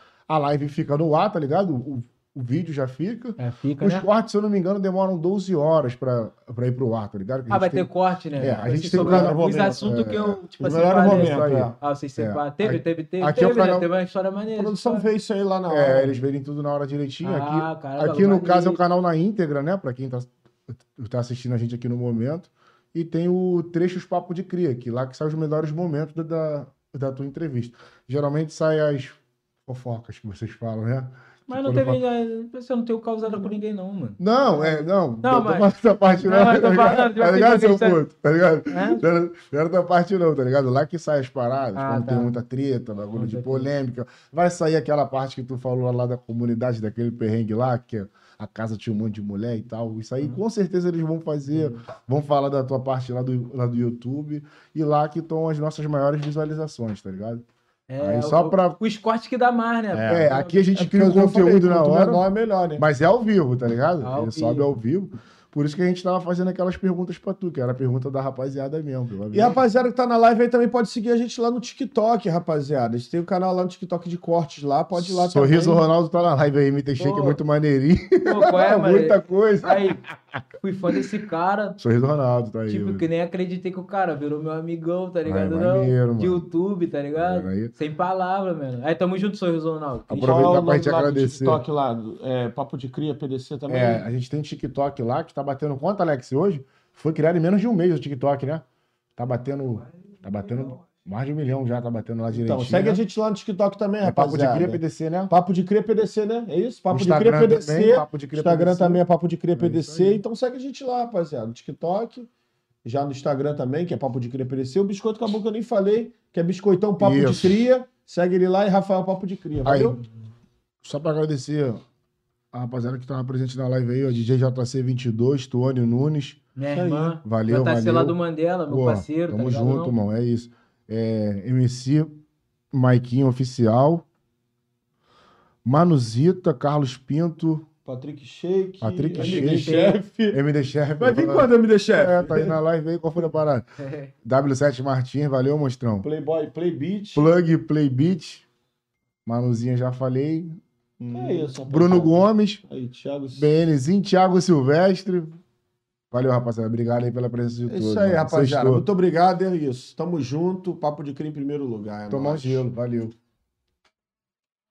a live fica no ar, tá ligado? O, o vídeo já fica. É, fica, Os né? cortes, se eu não me engano, demoram 12 horas pra, pra ir pro ar, tá ligado? Que a Ah, gente vai tem- ter corte, né? É, a gente Assim, tem um sobre melhor Os momento, assuntos é. que eu, tipo O assim, melhor falei. momento, aí. é. Ah, vocês É. separam. Teve, Aqui- teve, teve. aqui é o teve, né? canal- Teve uma história maneira. A produção história- vê isso aí lá na hora. É, eles verem tudo na hora direitinho. Ah, aqui caralho, aqui no maneiro. caso, é o canal na íntegra, né? Pra quem tá, tá assistindo a gente aqui no momento. E tem o Trechos Papo de Cria, que lá que sai os melhores momentos da, da, da tua entrevista. Geralmente sai as fofocas que vocês falam, né? Mas não Quando teve. Você não tem causada por ninguém, não, mano. Não, é, não. Não, tô mas- falando essa parte não. Não, mas tô falando, tá tipo ligado, assim, seu porque puto? Tá ligado? É? Não era- não era da parte não, tá ligado? Lá que sai as paradas, Ah, quando tá. tem muita treta, bagulho de Muita polêmica. Vai sair aquela parte que tu falou lá da comunidade, daquele perrengue lá, que a casa tinha um monte de mulher e tal. Isso Uhum. aí, com certeza, eles vão fazer, vão falar da tua parte lá do, lá do YouTube. E lá que estão as nossas maiores visualizações, tá ligado? É, aí só o- pra... Os cortes que dá mais, né? É, Pô, aqui a gente É porque cria o eu falei, conteúdo na quanto hora. menor é melhor, né? Mas é ao vivo, tá ligado? Ao Ele vivo. sobe ao vivo. Por isso que a gente tava fazendo aquelas perguntas pra tu, que era a pergunta da rapaziada mesmo. pelo E menos. a rapaziada que tá na live aí também pode seguir a gente lá no TikTok, rapaziada. A gente tem o canal lá no TikTok de cortes lá, pode ir lá Sorriso também. Ronaldo tá na live aí, MT Shake, Pô. muito maneirinho. Pô, qual é, mano? Muita coisa. Aí, fui fã desse Ah, cara. Sorriso Ronaldo tá aí. Tipo, mano. que nem acreditei que o cara virou meu amigão, tá ligado? Ai, não, maneiro, mano. de YouTube, tá é ligado? Aí. Tá Sem palavra, mano. Aí tamo junto, sorriso Ronaldo. Apro- Qual é o Aproveitar pra nome gente lá do agradecer. TikTok lá, é, Papo de Cria, PDC também. É, a gente tem um TikTok lá que tá batendo quanto, Alex, hoje? Foi criado em menos de um mês o TikTok, né? Tá batendo. Tá batendo mais de um milhão já, tá batendo lá direitinho. então, segue a né? gente lá no TikTok também, É papo de rapaziada. cria PDC, né? Papo de Cria PDC, né? É isso? Papo de Cria Instagram PDC. também, papo de cria Instagram PDC. também é Papo de Cria isso PDC. aí. então segue a gente lá, rapaziada. No TikTok, já no Instagram também, que é Papo de Cria PDC. O Biscoito Caboclo que eu nem falei, que é Biscoitão Papo de Isso. Cria. Segue ele lá e Rafael Papo de Cria. Aí, Valeu? Só pra agradecer a rapaziada que tava presente na live aí, ó, DJ JC22, Tuânio Nunes. Minha Isso aí. irmã. Valeu, JC lá valeu. do Mandela, meu Pô, parceiro. tá Tamo ligado? junto, Não? irmão. É isso. É, MC Maiquinho Oficial. Manuzita, Carlos Pinto, Patrick Shake. Patrick MD Sheik. Chefe. MD Chef. Vai vir quando, MD Chefe? É, tá aí na live aí. Qual foi a parada? W7 Martins, valeu, monstrão. Playboy, Playbeat. Plug, Playbeat. Manuzinha, já falei. É isso. Bruno rapaziada. Gomes. Aí, Thiago. BNzinho, Thiago Silvestre. Valeu, rapaziada. Obrigado aí pela presença de É todos. isso aí, mano. rapaziada. Sextou. Muito obrigado, é isso. Tamo junto. Papo de Cria em primeiro lugar. É Tomar um nóis. gelo. Valeu.